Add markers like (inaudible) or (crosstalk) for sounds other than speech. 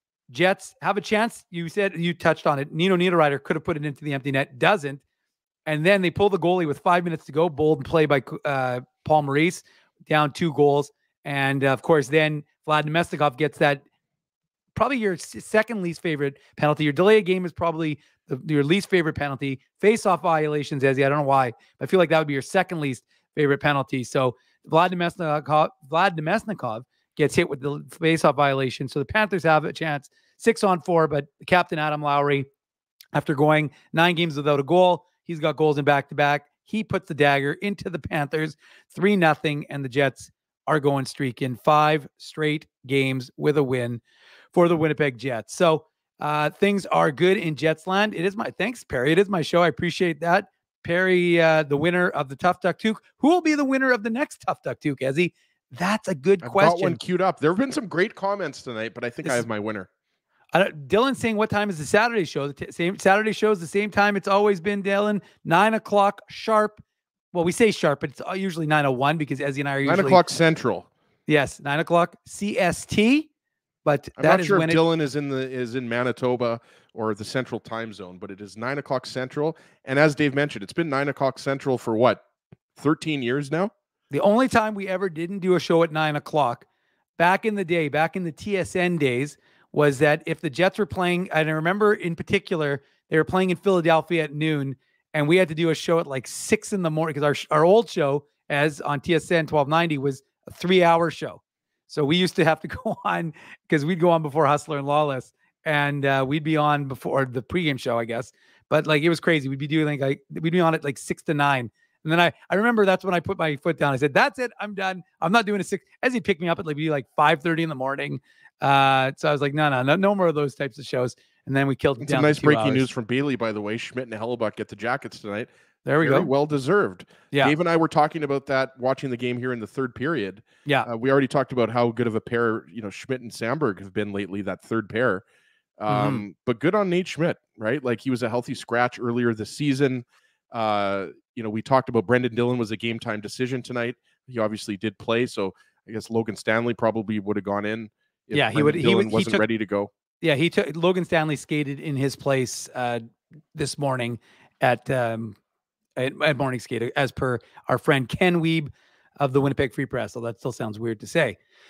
Jets have a chance. You said you touched on it. Nino Niederreiter could have put it into the empty net, doesn't. And then they pull the goalie with five minutes to go. Bold play by uh, Paul Maurice, down two goals. And uh, of course, then Vlad Namestnikov gets that probably your second least favorite penalty. Your delay game is probably the, your least favorite penalty. Face off violations, Ezzy. I don't know why. But I feel like that would be your second least favorite penalty. So Vlad Namestnikov, Vlad gets hit with the face off violation. So the Panthers have a chance six on four, but Captain Adam Lowry, after going nine games without a goal, he's got goals in back to back. He puts the dagger into the Panthers, three nothing, and the Jets are going streaking five straight games with a win for the Winnipeg Jets. So uh, things are good in Jets land. It is my thanks, Perry. It is my show. I appreciate that. Perry, uh, the winner of the Tough Duck Took. Who will be the winner of the next Tough Duck Took, Ezzy? That's a good I've question. got one queued up. There have been some great comments tonight, but I think This I have my winner. I don't, Dylan's saying what time is the Saturday show? The t- same Saturday show is the same time it's always been, Dylan. Nine o'clock sharp. Well, we say sharp, but it's usually nine o one because Ezzy and I are usually Nine o'clock central. Yes, nine o'clock CST. But I'm not is sure if it, Dylan is in the is in Manitoba or the Central Time Zone, but it is nine o'clock Central. And as Dave mentioned, it's been nine o'clock Central for what, thirteen years now. the only time we ever didn't do a show at nine o'clock back in the day, back in the TSN days, was that if the Jets were playing, and I remember in particular, they were playing in Philadelphia at noon, and we had to do a show at like six in the morning because our, our old show, as on TSN 1290, was a three hour show. So we used to have to (laughs) go on because we'd go on before Hustler and Lawless, and uh, we'd be on before the pregame show, I guess. But like it was crazy. We'd be doing like we'd be on at like six to nine. And then I, I remember that's when I put my foot down. I said, "That's it. I'm done. I'm not doing a six." As he picked me up at like maybe like five thirty in the morning. Uh, so I was like, "No, no, no, no more of those types of shows." And then we killed it It's down. some nice breaking hours. news from Bailey, by the way. Schmidt and Hellebuyck get the jackets tonight. There we Very go. Well deserved. Yeah, Dave and I were talking about that watching the game here in the third period. yeah, Uh, we already talked about how good of a pair, you know, Schmidt and Samberg have been lately. That third pair. Um, But good on Nate Schmidt, right? Like he was a healthy scratch earlier this season. Uh, you know, we talked about Brenden Dillon was a game time decision tonight. He obviously did play, so I guess Logan Stanley probably would have gone in. If Yeah, he would- he would- he wasn't took- ready to go. Yeah, he took Logan Stanley skated in his place uh, this morning at, um, at at morning skate, as per our friend Ken Wiebe of the Winnipeg Free Press. So that still sounds weird to say.